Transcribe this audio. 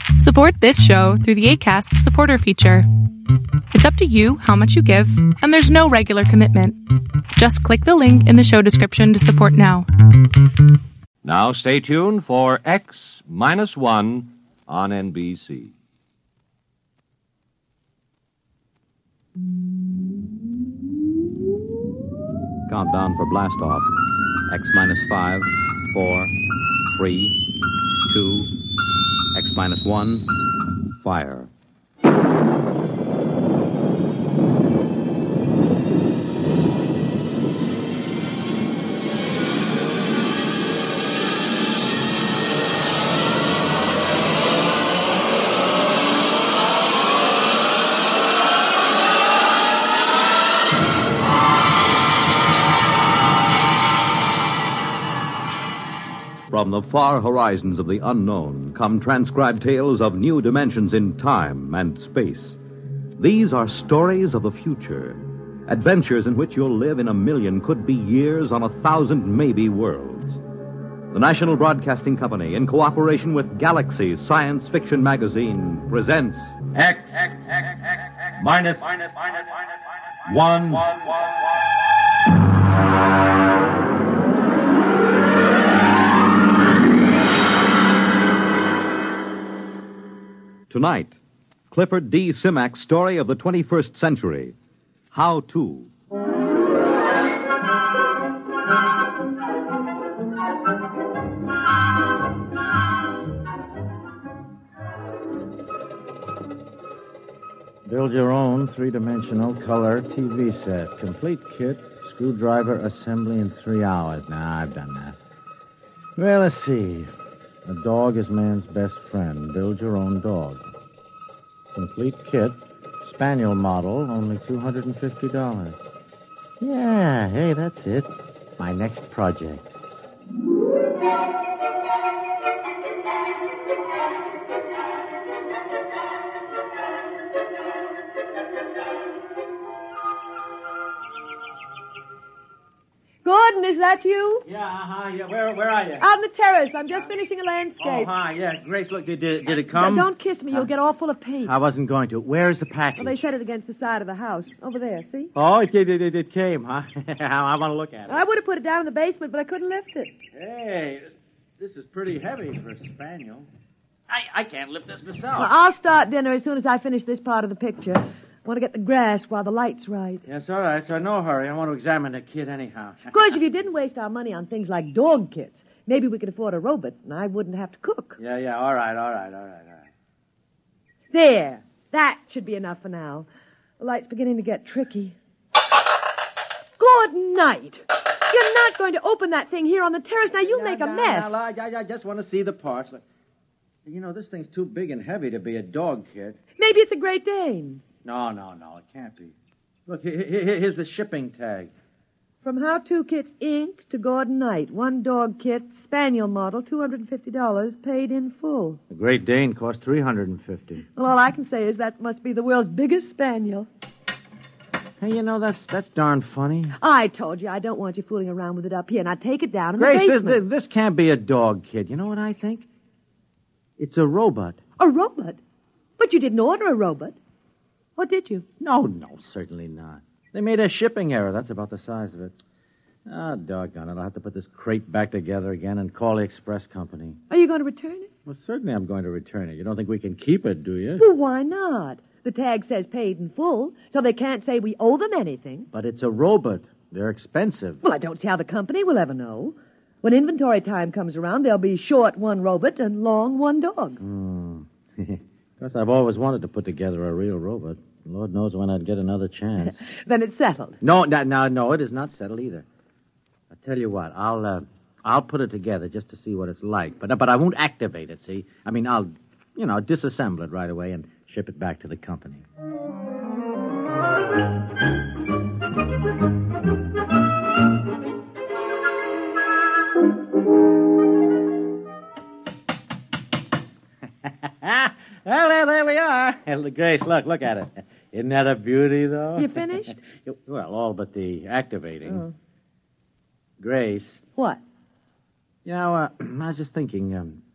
Support this show through the ACAST supporter feature. It's up to you how much you give, and there's no regular commitment. Just click the link in the show description to support now. Now stay tuned for X minus one on NBC. Countdown for blast off. X minus five, four, three, two, X minus one, fire. From the far horizons of the unknown come transcribed tales of new dimensions in time and space. These are stories of the future, adventures in which you'll live in a million could be years on a thousand maybe worlds. The National Broadcasting Company, in cooperation with Galaxy Science Fiction Magazine, presents X minus one. Tonight, Clifford D. Simak's story of the 21st century. How to. Build your own three dimensional color TV set. Complete kit, screwdriver assembly in three hours. Now, I've done that. Well, let's see. A dog is man's best friend. Build your own dog. Complete kit, spaniel model, only $250. Yeah, hey, that's it. My next project. Gordon, is that you? Yeah, uh-huh, yeah. Where, where are you? On the terrace. I'm just finishing a landscape. Oh, hi, yeah. Grace, look, did, did, did it come? Now, don't kiss me. You'll get all full of paint. I wasn't going to. Where is the package? Well, they set it against the side of the house. Over there, see? Oh, it did, it, it, it came, huh? I want to look at it. I would have put it down in the basement, but I couldn't lift it. Hey, this, this is pretty heavy for a spaniel. I, I can't lift this myself. Well, I'll start dinner as soon as I finish this part of the picture. I want to get the grass while the light's right. Yes, all right, so no hurry. I want to examine the kid anyhow. Of course, if you didn't waste our money on things like dog kits, maybe we could afford a robot and I wouldn't have to cook. yeah, yeah, all right, all right, all right, all right. There. That should be enough for now. The light's beginning to get tricky. Good night. You're not going to open that thing here on the terrace. Now you Yeah, make a yeah, mess. yeah, yeah, yeah, I just want to see the parts. Look, You know, this thing's too big and heavy to be a dog kit. Maybe it's a Great Dane. No, no, no, it can't be. Look, he- he- he- here's the shipping tag. From How To Kits Inc. to Gordon Knight, one dog kit, spaniel model, $250, paid in full. The Great Dane cost three hundred and fifty. Well, all I can say is that must be the world's biggest spaniel. Hey, you know that's that's darn funny. I told you I don't want you fooling around with it up here. Now take it down in Grace, the this, basement. this, this can't be a dog kid. You know what I think? It's a robot. A robot? But you didn't order a robot. Or did you? No, no, certainly not. They made a shipping error. That's about the size of it. Ah, doggone it! I'll have to put this crate back together again and call the express company. Are you going to return it? Well, certainly I'm going to return it. You don't think we can keep it, do you? Well, why not? The tag says paid in full, so they can't say we owe them anything. But it's a robot. They're expensive. Well, I don't see how the company will ever know. When inventory time comes around, they'll be short one robot and long one dog. Because I've always wanted to put together a real robot. Lord knows when I'd get another chance. Then it's settled. no, no, no, no, it is not settled either. I tell you what, I'll uh, I'll put it together just to see what it's like. But but I won't activate it. See, I mean, I'll you know disassemble it right away and ship it back to the company. Ah, well, there, there we are. Hilda Grace, look, look at it. Isn't that a beauty, though? You finished? well, all but the activating. Grace, What? you know, uh, I was just thinking, um,